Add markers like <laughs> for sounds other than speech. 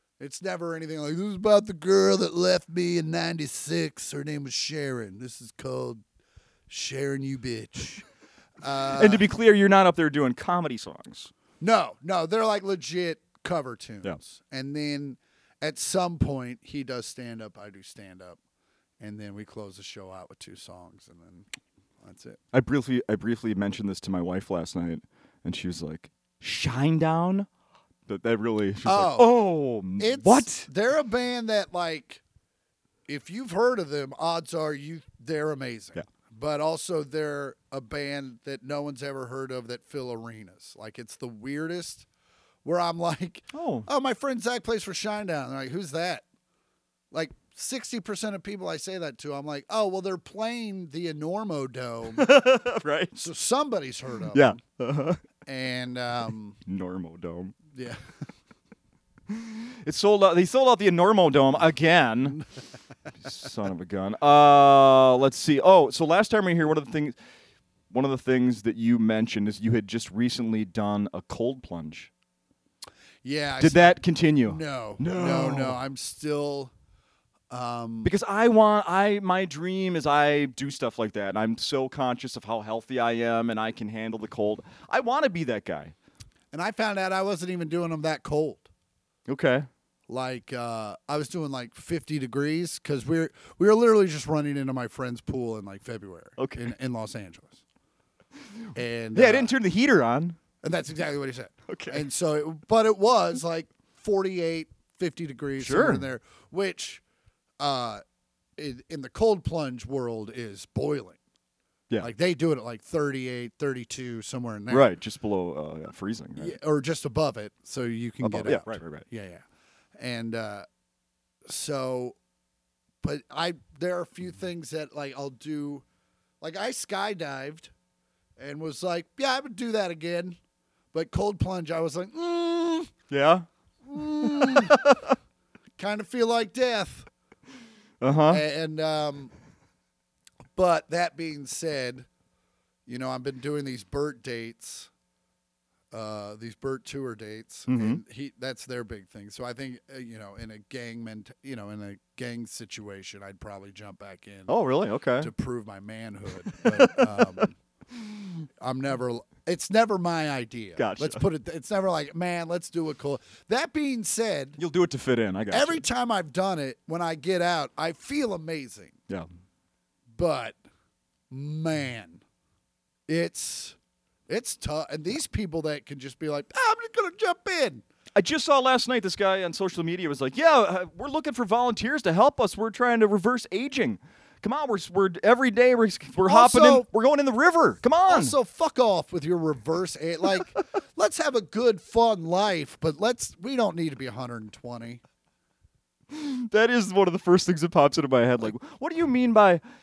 It's never anything like, this is about the girl that left me in 96. Her name was Sharon. This is called Sharon, you bitch. Uh, and to be clear, you're not up there doing comedy songs. No, no, they're like legit cover tunes. Yeah. And then at some point he does stand up, I do stand up, and then we close the show out with two songs and then that's it. I briefly I briefly mentioned this to my wife last night, and she was like, "Shine down." That that really. She was like, oh m- It's what? They're a band that like if you've heard of them, odds are you they're amazing. Yeah. but also they're a band that no one's ever heard of that fill arenas. Like it's the weirdest. Where I'm <laughs> like, Oh. oh, my friend Zach plays for Shinedown. They're like, who's that? Like sixty percent of people I say that to, I'm like, oh, well, they're playing the Enormo <laughs> Dome, <laughs> right? so somebody's heard of. Yeah. them. Uh-huh. and um, Normo Dome. yeah, It sold out. They sold out the Enormo Dome <laughs> again. Son of a gun. Uh, let's see. Oh, so last time we were here, one of the things, one of the things that you mentioned is you had just recently done a cold plunge. yeah. I Did that continue? No, No. no, no. I'm still. Um, Because I want, I my dream is I do stuff like that, and I'm so conscious of how healthy I am, and I can handle the cold. I want to be that guy. and I found out I wasn't even doing them that cold. Okay. Like uh, I was doing like 50 degrees because we're we were literally just running into my friend's pool in like February. Okay. In, in Los Angeles. And Yeah, I uh, didn't turn the heater on. And that's exactly what he said. Okay. And so, it, but it was like 48, 50 degrees somewhere Sure. in there, which uh, in, in the cold plunge world is boiling. Yeah. Like they do it at like 38, 32, somewhere in there. Right, just below uh, yeah, freezing. Right? Yeah, or just above it so you can Above get it. it. Yeah, right, right, right. Yeah, yeah. And uh, so, but I, there are a few things that like I'll do. Like I skydived and was like, yeah, I would do that again. But cold plunge, I was like, mm, Yeah. kind of feel like death. Uh huh. And um, but that being said, you know I've been doing these Bert dates, uh, these Bert tour dates, and Mm-hmm. he that's their big thing. So I think uh, you know in a gang ment- you know in a gang situation, I'd probably jump back in Oh, really? Okay. to prove my manhood. <laughs> But, um, I'm never. It's never my idea. Gotcha. Let's put it. It's never like, man, let's do a cool. That being said, You'll do it to fit in. I got Every time I've done it, when I get out, I feel amazing. Yeah. But man, it's it's tough. And these people that can just be like, "Ah, I'm just gonna jump in. I just saw last night this guy on social media was like, "Yeah, uh, we're looking for volunteers to help us. We're trying to reverse aging. Come on, we're we're every day we're we're hopping in. Also- We're going in the river. Come on." Also, fuck off with your reverse a Like, let's have a good, fun life, but let's we don't need to be 120. that is one of the first things that pops into my head. Like, what do you mean by?